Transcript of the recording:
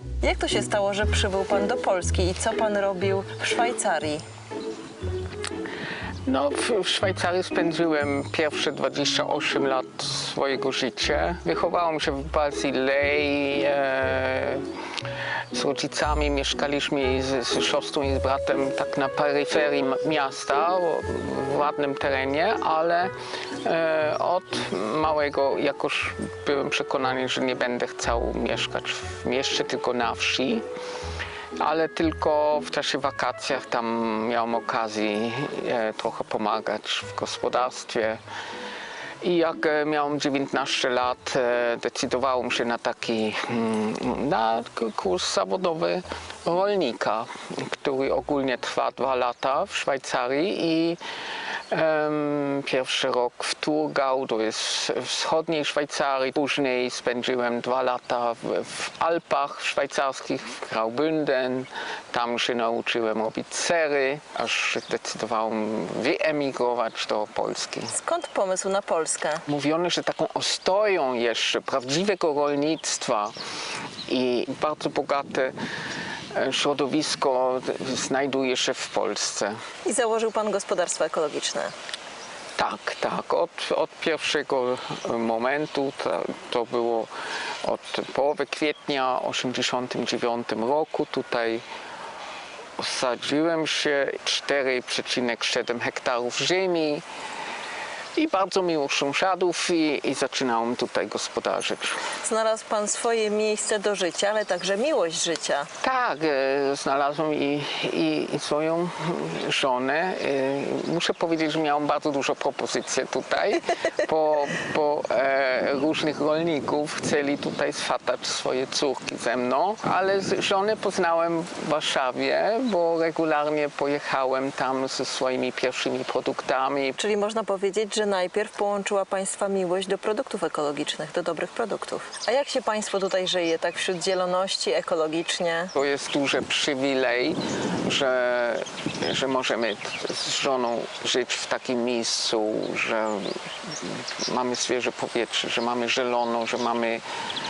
Jak to się stało, że przybył pan do Polski i co pan robił w Szwajcarii? No, w, Szwajcarii spędziłem pierwsze 28 lat swojego życia. Wychowałem się w Bazylei. E, z rodzicami mieszkaliśmy z, z siostrą i z bratem tak na peryferii miasta, w ładnym terenie, ale e, od małego jakoś byłem przekonany, że nie będę chciał mieszkać w mieście, tylko na wsi ale tylko w czasie wakacjach tam miałem okazję e, trochę pomagać w gospodarstwie. I jak e, miałem 19 lat, e, decydowałem się na taki mm, na kurs zawodowy rolnika, który ogólnie trwa dwa lata w Szwajcarii i em, pierwszy rok w Thurgau, to jest w wschodniej Szwajcarii. Później spędziłem dwa lata w, w Alpach szwajcarskich, w Graubünden. Tam się nauczyłem robić sery, aż zdecydowałem wyemigrować do Polski. Skąd pomysł na Polskę? Mówiono, że taką ostoją jeszcze prawdziwego rolnictwa i bardzo bogate środowisko znajduje się w Polsce. I założył pan gospodarstwo ekologiczne. Tak, tak. Od, od pierwszego e, momentu, to, to było od połowy kwietnia 1989 roku. Tutaj osadziłem się 4,7 hektarów ziemi i bardzo miło sąsiadów i, i zaczynałem tutaj gospodarzyć. Znalazł pan swoje miejsce do życia, ale także miłość życia. Tak, e, znalazłem i, i, i swoją żonę. E, Muszę powiedzieć, że miałem bardzo dużo propozycji tutaj, bo, bo e, różnych rolników chcieli tutaj swatać swoje córki ze mną, ale żonę poznałem w Warszawie, bo regularnie pojechałem tam ze swoimi pierwszymi produktami. Czyli można powiedzieć, że najpierw połączyła państwa miłość do produktów ekologicznych, do dobrych produktów. A jak się państwo tutaj żyje, tak wśród zieloności, ekologicznie? To jest duży przywilej, że, że możemy z żoną żyć w takim miejscu, że mamy świeże powietrze, że mamy zielono, że mamy